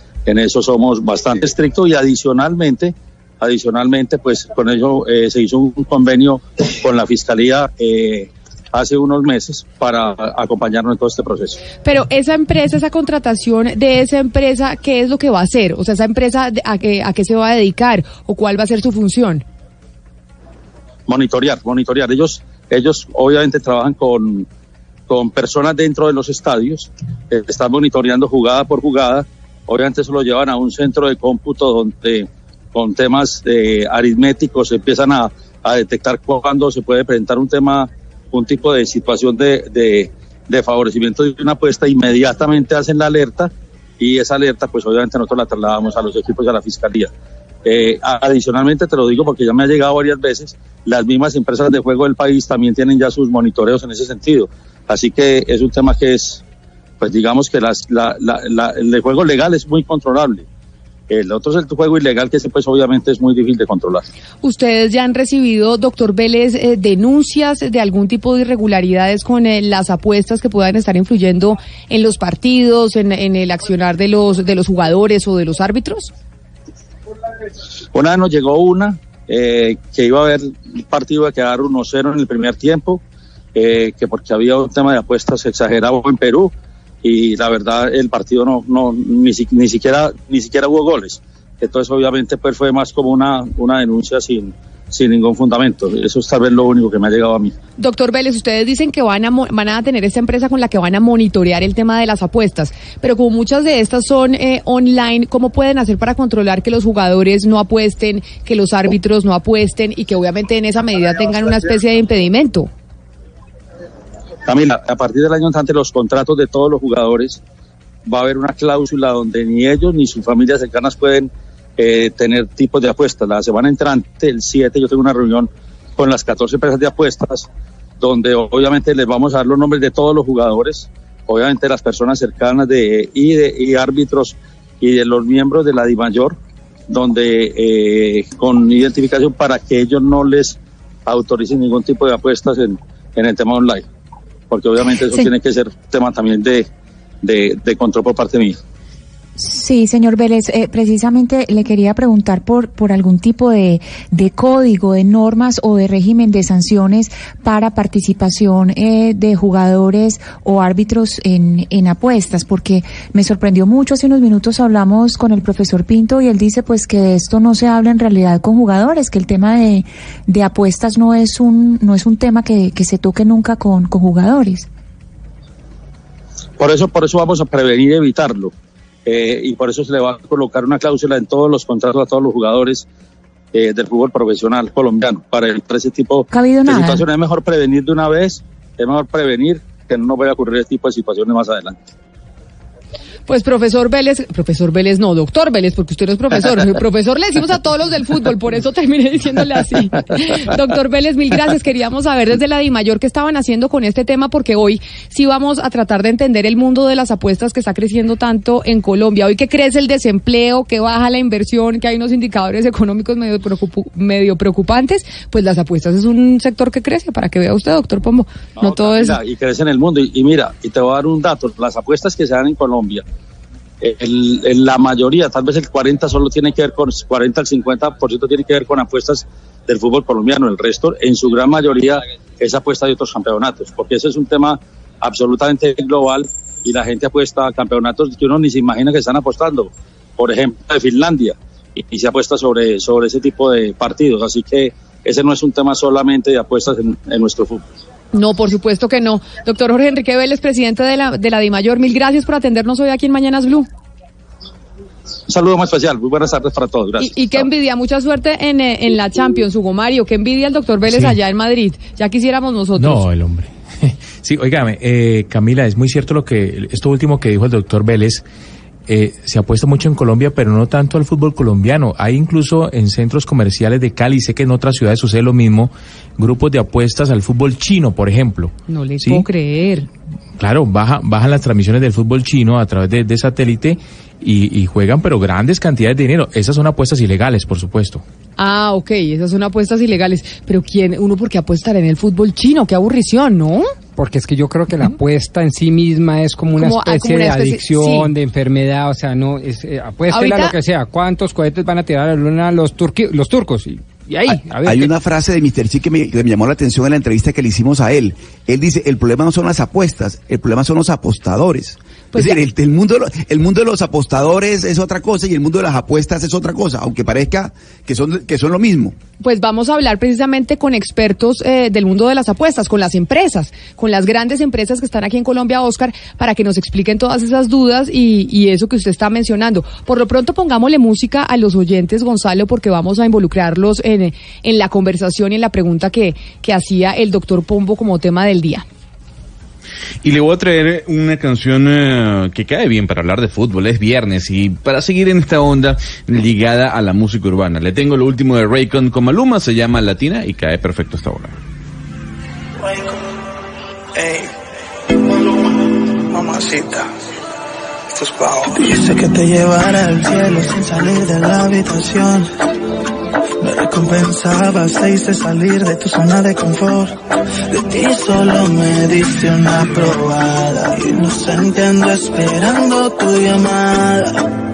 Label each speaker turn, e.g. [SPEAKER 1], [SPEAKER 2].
[SPEAKER 1] en eso somos bastante estrictos y adicionalmente, adicionalmente, pues con ello eh, se hizo un convenio con la fiscalía. Eh, hace unos meses para acompañarnos en todo este proceso.
[SPEAKER 2] Pero esa empresa, esa contratación de esa empresa, ¿qué es lo que va a hacer? O sea, esa empresa, ¿a qué, a qué se va a dedicar o cuál va a ser su función?
[SPEAKER 1] Monitorear, monitorear. Ellos ellos obviamente trabajan con, con personas dentro de los estadios, eh, están monitoreando jugada por jugada. Obviamente eso lo llevan a un centro de cómputo donde con temas de aritméticos empiezan a, a detectar cuándo se puede presentar un tema, un tipo de situación de, de, de favorecimiento de una apuesta, inmediatamente hacen la alerta y esa alerta pues obviamente nosotros la trasladamos a los equipos y a la fiscalía. Eh, adicionalmente te lo digo porque ya me ha llegado varias veces, las mismas empresas de juego del país también tienen ya sus monitoreos en ese sentido. Así que es un tema que es, pues digamos que las, la, la, el juego legal es muy controlable. El otro es el juego ilegal que pues obviamente es muy difícil de controlar.
[SPEAKER 2] ¿Ustedes ya han recibido, doctor Vélez, eh, denuncias de algún tipo de irregularidades con eh, las apuestas que puedan estar influyendo en los partidos, en, en el accionar de los, de los jugadores o de los árbitros?
[SPEAKER 1] Una vez nos llegó una eh, que iba a haber un partido de quedar 1-0 en el primer tiempo, eh, que porque había un tema de apuestas exagerado en Perú y la verdad el partido no, no ni, ni siquiera ni siquiera hubo goles. Entonces obviamente pues fue más como una, una denuncia sin, sin ningún fundamento. Eso es tal vez lo único que me ha llegado a mí.
[SPEAKER 2] Doctor Vélez, ustedes dicen que van a, van a tener esta empresa con la que van a monitorear el tema de las apuestas, pero como muchas de estas son eh, online, ¿cómo pueden hacer para controlar que los jugadores no apuesten, que los árbitros no apuesten y que obviamente en esa medida tengan una especie de impedimento?
[SPEAKER 1] Camila, a partir del año entrante los contratos de todos los jugadores va a haber una cláusula donde ni ellos ni sus familias cercanas pueden eh, tener tipos de apuestas. La semana entrante, el 7, yo tengo una reunión con las 14 empresas de apuestas, donde obviamente les vamos a dar los nombres de todos los jugadores, obviamente las personas cercanas de, y, de, y árbitros y de los miembros de la DIMAYOR, donde eh, con identificación para que ellos no les autoricen ningún tipo de apuestas en, en el tema online, porque obviamente eso tiene que ser tema también de, de, de control por parte mía.
[SPEAKER 3] Sí, señor Vélez, eh, precisamente le quería preguntar por, por algún tipo de, de código, de normas o de régimen de sanciones para participación eh, de jugadores o árbitros en, en apuestas, porque me sorprendió mucho. Hace unos minutos hablamos con el profesor Pinto y él dice pues que de esto no se habla en realidad con jugadores, que el tema de, de apuestas no es un, no es un tema que, que se toque nunca con, con jugadores.
[SPEAKER 1] Por eso, por eso vamos a prevenir y evitarlo. Eh, y por eso se le va a colocar una cláusula en todos los contratos a todos los jugadores eh, del fútbol profesional colombiano para evitar ese tipo de situaciones. Es mejor prevenir de una vez, es mejor prevenir que no vaya a ocurrir ese tipo de situaciones más adelante.
[SPEAKER 2] Pues profesor Vélez, profesor Vélez no, doctor Vélez, porque usted no es profesor. profesor le decimos a todos los del fútbol, por eso terminé diciéndole así. doctor Vélez, mil gracias. Queríamos saber desde la DIMAYOR qué estaban haciendo con este tema, porque hoy sí vamos a tratar de entender el mundo de las apuestas que está creciendo tanto en Colombia. Hoy que crece el desempleo, que baja la inversión, que hay unos indicadores económicos medio, medio preocupantes, pues las apuestas es un sector que crece, para que vea usted, doctor Pombo. No, todo es...
[SPEAKER 1] Y crece en el mundo. Y, y mira, y te voy a dar un dato, las apuestas que se dan en Colombia el, la mayoría, tal vez el 40 solo tiene que ver con, 40 al 50% tiene que ver con apuestas del fútbol colombiano, el resto en su gran mayoría es apuesta de otros campeonatos, porque ese es un tema absolutamente global y la gente apuesta a campeonatos que uno ni se imagina que están apostando, por ejemplo de Finlandia, y, se apuesta sobre, sobre ese tipo de partidos, así que ese no es un tema solamente de apuestas en, en nuestro fútbol.
[SPEAKER 2] No, por supuesto que no. Doctor Jorge Enrique Vélez, presidente de la, de la DIMAYOR, mil gracias por atendernos hoy aquí en Mañanas Blue.
[SPEAKER 1] Un saludo muy especial, muy buenas tardes para todos. Gracias.
[SPEAKER 2] Y, qué envidia, mucha suerte en, eh, en la Champions, Hugo Mario. Qué envidia el doctor Vélez allá en Madrid. Ya quisiéramos nosotros.
[SPEAKER 4] No, el hombre. Sí, oígame, eh, Camila, es muy cierto lo que, esto último que dijo el doctor Vélez. Eh, se apuesta mucho en Colombia, pero no tanto al fútbol colombiano. Hay incluso en centros comerciales de Cali, sé que en otras ciudades sucede lo mismo, grupos de apuestas al fútbol chino, por ejemplo.
[SPEAKER 2] No le puedo creer.
[SPEAKER 4] Claro, baja, bajan las transmisiones del fútbol chino a través de, de satélite y, y, juegan, pero grandes cantidades de dinero. Esas son apuestas ilegales, por supuesto.
[SPEAKER 2] Ah, ok, esas son apuestas ilegales. Pero ¿quién, uno por qué apostar en el fútbol chino? Qué aburrición, ¿no?
[SPEAKER 5] Porque es que yo creo que la apuesta en sí misma es como una ah, especie de adicción, de enfermedad, o sea, no, es, eh, apuéstela lo que sea. ¿Cuántos cohetes van a tirar a la luna los, los turcos? Y, y ahí,
[SPEAKER 6] a ver Hay una frase de Mr. Chi que me, que me, llamó la atención en la entrevista que le hicimos a él. Él dice, el problema no son las apuestas, el problema son los apostadores. Pues es decir, el, el, mundo, el mundo de los apostadores es otra cosa y el mundo de las apuestas es otra cosa, aunque parezca que son, que son lo mismo.
[SPEAKER 2] Pues vamos a hablar precisamente con expertos eh, del mundo de las apuestas, con las empresas, con las grandes empresas que están aquí en Colombia, Oscar, para que nos expliquen todas esas dudas y, y eso que usted está mencionando. Por lo pronto pongámosle música a los oyentes, Gonzalo, porque vamos a involucrarlos en, en la conversación y en la pregunta que, que hacía el doctor Pombo como tema del día.
[SPEAKER 7] Y le voy a traer una canción uh, que cae bien para hablar de fútbol, es viernes y para seguir en esta onda ligada a la música urbana. Le tengo lo último de Raycon con Maluma, se llama Latina y cae perfecto esta hora. Hey,
[SPEAKER 8] mamacita. Dice que te llevará al cielo sin salir de la habitación. Me recompensabas, te hice salir de tu zona de confort. De ti solo me diste una probada. Inocente ando esperando tu llamada.